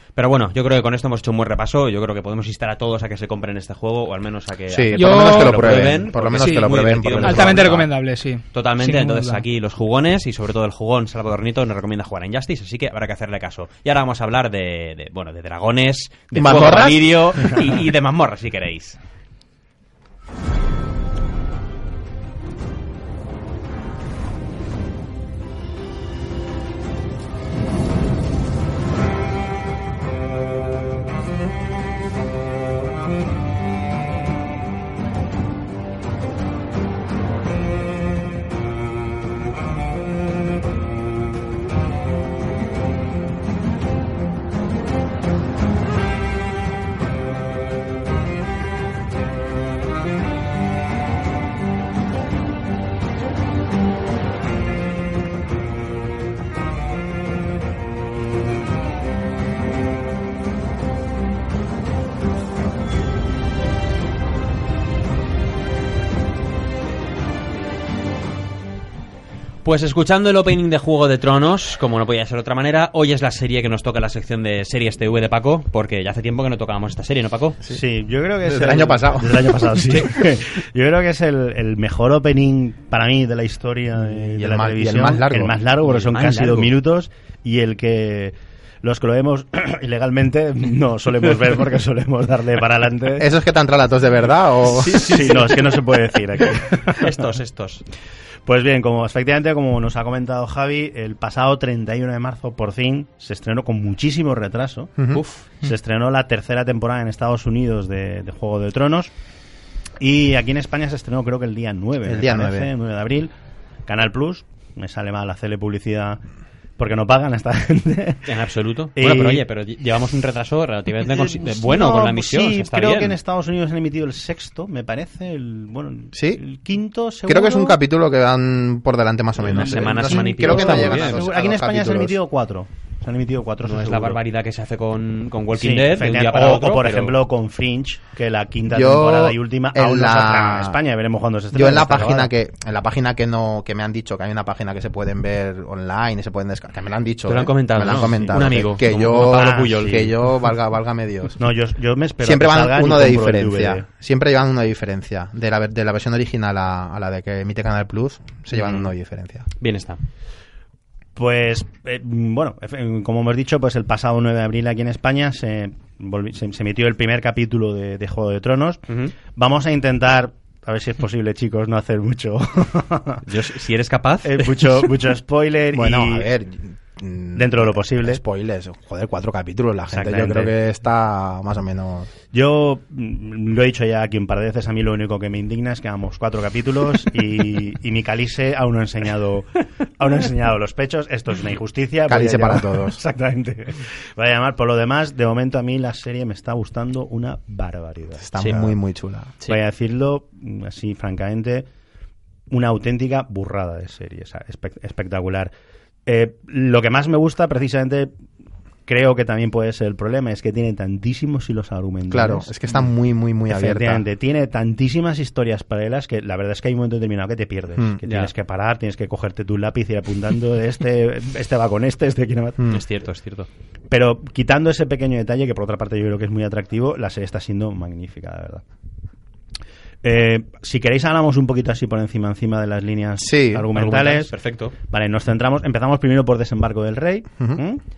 Pero bueno, yo creo que con esto hemos hecho un buen repaso. Yo creo que podemos instar a todos a que se compren este juego, o al menos a que. Sí, Yo- por lo menos que lo Lo prueben. prueben, Por lo menos porque que lo sí, muy prueben. divertido, porque les va a Altamente gustar. recomendable, sí. Totalmente, Sin entonces duda. aquí los jugones y sobre todo el jugón Salvador Dornito nos recomienda jugar a Injustice, así que habrá que hacerle caso. Y ahora vamos a hablar de, de, bueno, de dragones, de juegos ¿Mazmorras? de vídeo y, y de mazmorras si queréis. Pues escuchando el opening de Juego de Tronos, como no podía ser de otra manera, hoy es la serie que nos toca la sección de series TV de Paco, porque ya hace tiempo que no tocábamos esta serie, ¿no, Paco? Sí. yo creo que es Desde el año pasado. Desde el año pasado, sí. yo creo que es el, el mejor opening para mí de la historia de, Y de el la más- y el televisión. más largo. El más largo, porque El son más casi dos largo. minutos. Y el que los que lo vemos ilegalmente no solemos ver porque solemos darle para adelante. ¿Eso es que te han entrado las dos de verdad? O... Sí, sí, sí, no, es que no se puede decir aquí. Estos, estos. Pues bien, como efectivamente, como nos ha comentado Javi, el pasado 31 de marzo por fin se estrenó con muchísimo retraso. Ujú. Uf. Se estrenó la tercera temporada en Estados Unidos de, de Juego de Tronos. Y aquí en España se estrenó creo que el día 9. El me día parece, 9. 9 de abril. Canal Plus. Me sale mal hacerle publicidad porque no pagan a esta gente. En absoluto. Eh, Bueno, pero oye, pero ll- llevamos un retraso relativamente consi- de- bueno No, con la pues misión. Sí, o sea, está creo bien. que en Estados Unidos han emitido el sexto, me parece. El, bueno, el- Sí. el quinto, seguro. Creo que es un capítulo que van por delante más o Una menos. ¿eh? semana, No sé, semana y pico. Creo que no Está muy llegan a bien. dos- Seguro- a Aquí en dos España se han capítulos. emitido cuatro. Se han emitido cuatro. eso No es la seguro. barbaridad que se hace con, con Walking Dead Sí, de un día efectivamente. para o, otro. o, por pero- ejemplo con Fringe, que la quinta Yo, temporada y última en aún no la- se ha estrenado en España. Veremos cuándo se estrena. Yo en la está página grabada. que en la página que no que me han dicho que hay una página que se pueden ver online y se pueden descargar que me lo han dicho Te lo han ¿eh? comentado, me lo han ¿no? comentado Un que- amigo, que, como- como yo Pablo ah, Puyol. que yo valga válgame Dios No, yo, yo me espero. siempre que van salgan y uno de compro el diferencia DVD. siempre llevan uno de diferencia de la, ver- de la versión original a, a la de que emite Canal Plus se llevan uno de diferencia Bien está. Pues, eh, bueno, eh, como hemos dicho, pues el pasado 9 de abril aquí en España se, volvi- se, se emitió el primer capítulo de, de Juego de Tronos. Ujú. Vamos a intentar, a ver si es posible, chicos, no hacer mucho, Yo, si si eres capaz. eh, mucho, mucho spoiler. bueno y- a ver mm, dentro de lo posible. spoilers joder cuatro capítulos la gente yo Exactamente. creo que está más o menos Yo mm, lo he dicho ya aquí un par de veces, a mí lo único que me indigna es que vamos cuatro capítulos y, y mi calice aún no ha enseñado aún no ha enseñado los pechos. Esto es una injusticia. Voy a Calice para llamar- todos. Exactamente. Voy a llamar. Por lo demás, de momento a mí la serie me está gustando una barbaridad. está Sí. muy muy chula Sí. Voy a decirlo mm, así francamente, una auténtica burrada de serie, o sea, espe- espectacular. Eh, lo que más me gusta precisamente... Creo que también puede ser el problema, es que tiene tantísimos hilos argumentales. claro es que está muy muy muy abierta Mm. Efectivamente, tiene tantísimas historias paralelas que la verdad es que hay un momento determinado que te pierdes, Mm, que ya. tienes que parar, tienes que cogerte tu lápiz y ir apuntando de este, este va con este, este quiere más. Mm. Es cierto, es cierto. Pero quitando ese pequeño detalle, que por otra parte yo creo que es muy atractivo, la serie está siendo magnífica, la verdad. Eh, si queréis hablamos un poquito así por encima encima de las líneas Sí, argumentales. Perfecto. Vale, nos centramos, empezamos primero por Desembarco del Rey. Ujú. ¿Mm?